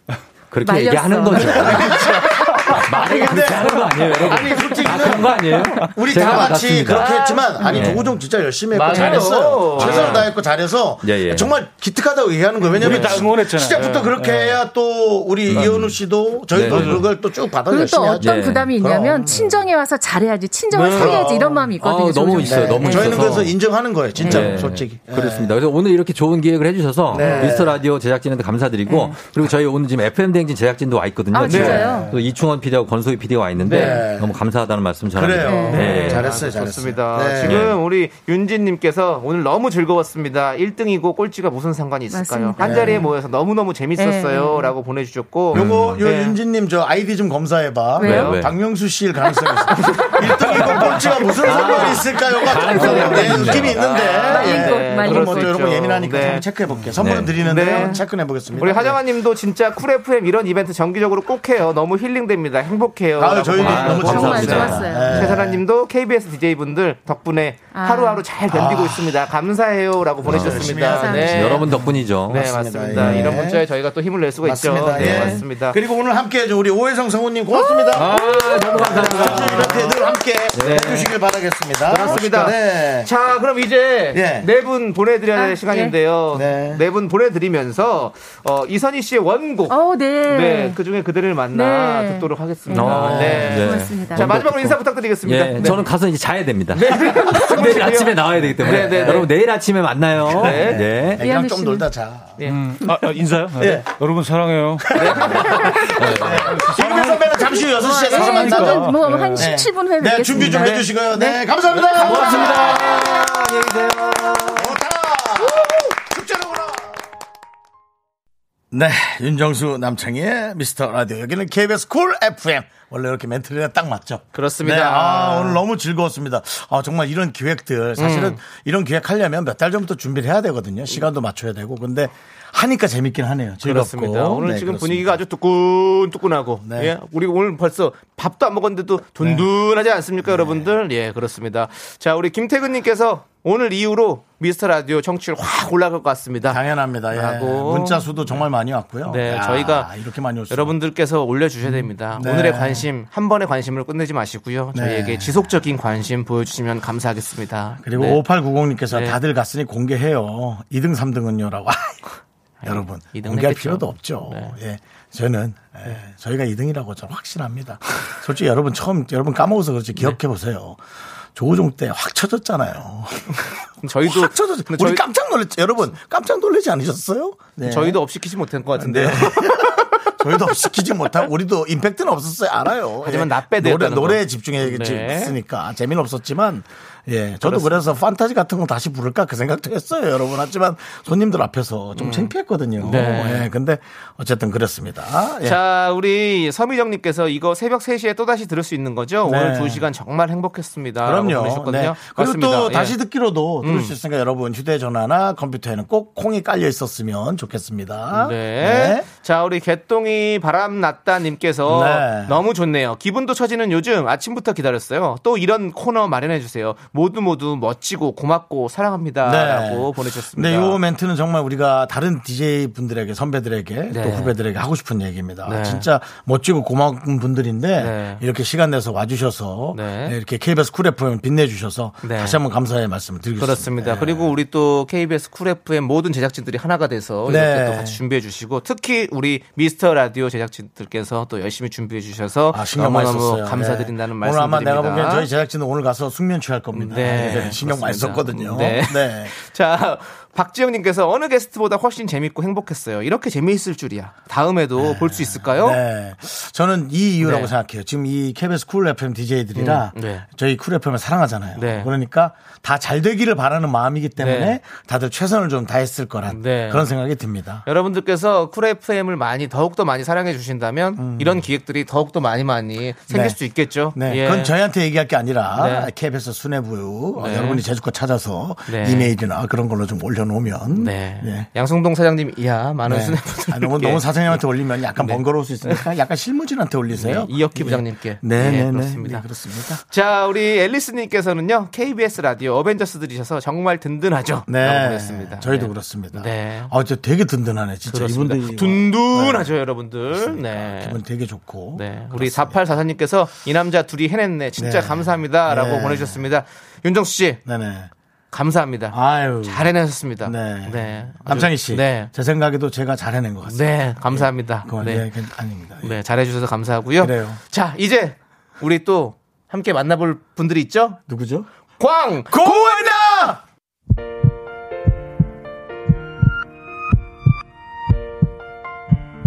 그렇게 말렸어. 얘기하는 거죠. 말이 근데- 그렇게 하는 거 아니에요, 여러분? 아니, 솔직히는 아, 그런 거 아니에요? 우리 제가 다 같이 받았습니다. 그렇게 했지만 아니 네. 조우종 진짜 열심히 했고 맞아요. 잘했어요. 아. 최선을 다했고 잘해서 예, 예. 정말 기특하다고 얘기하는 거예요. 왜냐면 우리 다 응원했잖아요. 시작부터 예. 그렇게 해야 또 우리 맞아요. 이현우 씨도 저희도 예. 네. 그걸 또 쭉 받아 그리고 또 열심히 예. 하죠. 어떤 부담이 있냐면 친정에 와서 잘해야지 친정을 네. 살려야지 어. 이런 마음이 있거든요. 네. 아, 너무 조우종 있어요. 씨. 너무 네. 저희는 있어서. 그래서 인정하는 거예요. 진짜로 네. 솔직히. 그렇습니다. 그래서 오늘 이렇게 좋은 기획을 해주셔서 네. 미스터 라디오 제작진한테 감사드리고 네. 그리고 저희 오늘 지금 FM 대행진 제작진도 와 있거든요. 아, 진짜요? 또 이충원 PD하고 권소희 PD가 와 있는데 네. 너무 감사하다는 말씀 전합니다. 그래요. 네. 잘했어요, 아, 좋습니다. 지금 네. 우리 윤진님께서 오늘 너무 즐거웠습니다. 1등이고 꼴찌가 무슨 상관이 있을까요? 맞습니다. 한 자리에 네. 모여서 너무너무 재밌었어요. 네. 라고 보내주셨고. 요거 요 네. 윤진님 저 아이디 좀 검사해봐. 왜요? 왜? 박명수 씨일 가능성이 있어. 1등이고 꼴찌가 무슨 아. 상관이 있을까요가 좀 네, 느낌이 있는데. 아, 예. 그건 뭐또 이런 거 예민하니까 네. 좀 체크해볼게요. 선물은 네. 드리는데 한번 체크해보겠습니다. 네. 우리 하정아님도 진짜 쿨 FM 이런 이벤트 정기적으로 꼭 해요. 너무 힐링됩니다. 행복해요. 아유, 라고 저희도 보내주셨고. 너무 정말 감사합니다. 좋았어요. 네. 최선아님도 KBS DJ 분들 덕분에 아. 하루하루 잘 견디고 있습니다. 감사해요라고 보내주셨습니다. 네. 여러분 덕분이죠. 네 맞습니다. 예. 이런 문자에 저희가 또 힘을 낼 수가 맞습니다. 있죠. 네 예. 맞습니다. 그리고 오늘 함께 해준 우리 오혜성 성우님 고맙습니다. 아, 너무 감사합니다. 자주 이렇게 늘 함께 네. 해주시길 바라겠습니다. 그렇습니다. 네. 자, 그럼 이제 예. 네 분 보내드려야 될 아, 시간인데요. 네 분 보내드리면서 어, 이선희 씨의 원곡, 네. 그 중에 그들을 만나 네. 듣도록 하겠습니다. 어, 네. 고맙습니다. 자, 마지막으로 인사 부탁드리겠습니다. 예, 네. 저는 가서 이제 자야 됩니다. 내일 정말요? 아침에 나와야 되기 때문에 네, 네, 네. 여러분 내일 아침에 어? 만나요. 네. 네. 그냥 좀 놀다 자. 예. 음, 아, 아, 인사요? 아, 네. 예. 여러분 사랑해요. 이은혜 선배는 잠시 후 아, 6시에 다시 네, 그러니까. 만나죠. 뭐, 한 17분 후에 네, 준비 좀 뵙겠습니다. 해주시고요. 네, 네. 감사합니다. 고맙습니다. 안녕히 계세요. 네, 윤정수 남창희의 미스터 라디오. 여기는 KBS 쿨 FM. 원래 이렇게 멘트를 딱 맞죠? 그렇습니다. 네, 아, 오늘 너무 즐거웠습니다. 아, 정말 이런 기획들. 사실은 음. 이런 기획하려면 몇 달 전부터 준비를 해야 되거든요. 시간도 맞춰야 되고. 근데 하니까 재밌긴 하네요. 즐겁고. 그렇습니다. 오늘 네, 지금 그렇습니다. 분위기가 아주 뜨끈뜨끈하고 네. 예, 우리 오늘 벌써 밥도 안 먹었는데도 둔둔하지 네. 않습니까, 여러분들? 예, 그렇습니다. 자, 우리 김태근님께서 오늘 이후로 미스터 라디오 청취율 확 올라갈 것 같습니다. 당연합니다. 예. 라고. 문자 수도 정말 많이 왔고요. 네, 어, 야, 저희가 이렇게 많이 올수 여러분들께서 올려주셔야 됩니다. 네. 오늘의 관심 한 번의 관심을 끝내지 마시고요. 네. 저희에게 지속적인 관심 보여주시면 감사하겠습니다. 그리고 네. 5890님께서 네. 다들 갔으니 공개해요. 2등, 3등은요라고. 여러분 이등 공개할 했겠죠. 네. 필요도 없죠. 예, 저는 예, 네. 저희가 2등이라고 저는 음, 확신합니다. 솔직히 여러분 처음 여러분 까먹어서 네. 그렇지 기억해 보세요. 조우종 때 확 쳐졌잖아요. 저희도 확 쳐졌. 우리 근데 저희- 깜짝 놀랐죠. 여러분 깜짝 놀라지 않으셨어요? 네. 저희도 업시키지 못한 것 같은데요. 네. 저희도 시키지 못하고 우리도 임팩트는 없었어요. 알아요. 하지만 예. 나 노래 빼드렸다는 거. 네. 노래에 집중했으니까 재미는 없었지만 예 저도 그래서 판타지 같은 거 다시 부를까 그 생각도 했어요 여러분 하지만 손님들 앞에서 좀 창피했거든요. 음. 네. 예 근데 어쨌든 그랬습니다. 예. 자, 우리 서미정님께서 이거 새벽 3시에 또 다시 들을 수 있는 거죠? 네. 오늘 2시간 정말 행복했습니다. 라고 그럼요. 아, 보내셨거든요. 네. 그리고 맞습니다. 또 예. 다시 듣기로도 들을 음. 수 있으니까 여러분 휴대전화나 컴퓨터에는 꼭 콩이 깔려 있었으면 좋겠습니다. 네. 자, 우리 개똥이 바람났다님께서 네. 너무 좋네요. 기분도 처지는 요즘 아침부터 기다렸어요. 또 이런 코너 마련해주세요. 모두 모두 멋지고 고맙고 사랑합니다. 라고 보내셨습니다. 네, 요 멘트는 정말 우리가 다른 DJ 분들에게 선배들에게 네. 또 후배들에게 하고 싶은 얘기입니다. 네. 진짜 멋지고 고마운 분들인데 네. 이렇게 시간 내서 와주셔서 네. 네, 이렇게 KBS 쿨 FM 빛내주셔서 네. 다시 한번 감사의 말씀을 드리겠습니다. 네. 그렇습니다. 그리고 우리 또 KBS 쿨 FM 모든 제작진들이 하나가 돼서 네. 이렇게 또 같이 준비해 주시고 특히 우리 미스터 라디오 제작진들께서 또 열심히 준비해 주셔서 아, 신경 많이 너무너무 썼어요. 감사드린다는 네. 말씀드립니다. 오늘 아마 내가 보기엔 저희 제작진은 오늘 가서 숙면 취할 겁니다. 네, 네, 신경 많이 그렇습니다. 썼거든요. 네. 네. 자, 박지영님께서 어느 게스트보다 훨씬 재밌고 행복했어요. 이렇게 재미있을 줄이야. 다음에도 볼 수 있을까요? 네. 저는 이 이유라고 네. 생각해요. 지금 이 KBS 쿨 FM DJ들이라 음, 네. 저희 쿨 FM을 사랑하잖아요. 네. 그러니까 다 잘 되기를 바라는 마음이기 때문에 네. 다들 최선을 좀 다했을 거란 네. 그런 생각이 듭니다. 여러분들께서 쿨 FM을 많이 더욱더 많이 사랑해 주신다면 이런 기획들이 더욱더 많이 많이 생길 음. 네. 수 있겠죠. 네. 예. 그건 저희한테 얘기할 게 아니라 네. KBS 수뇌부 네. 여러분이 제주껏 찾아서 네. 이메일이나 그런 걸로 좀 올려놓으면 네. 양성동 사장님 이하 많은 네. 스냅분들 네. 아, 너무 너무 사장님한테 올리면 약간 번거로울 수 있으니까 약간 실무진한테 올리세요. 이혁기 부장님께. 네, 예, 네, 네, 그렇습니다. 네, 그렇습니다. 자, 우리 앨리스님께서는요, KBS 라디오 어벤져스 들으셔서 정말 든든하죠. 라고 보냈습니다. 네. 저희도 네. 그렇습니다. 네. 아, 저 되게 든든하네, 진짜. 그렇습니다. 이분들이. 든든하죠, 여러분들. 네. 기분 되게 좋고. 네. 우리 4844님께서 이 남자 둘이 해냈네. 진짜 네. 감사합니다. 라고 네. 보내주셨습니다. 윤정수 씨. 네네. 감사합니다. 아유. 잘 해내셨습니다. 네. 아주- 남창희 씨. 네. 제 생각에도 제가 잘해낸 것 같습니다. 네, 감사합니다. 그건 네. 예, 그건 아닙니다. 네, 잘해주셔서 감사하고요. 그래요. 자, 이제 우리 또 함께 만나볼 분들이 있죠? 누구죠? 광! 고원아!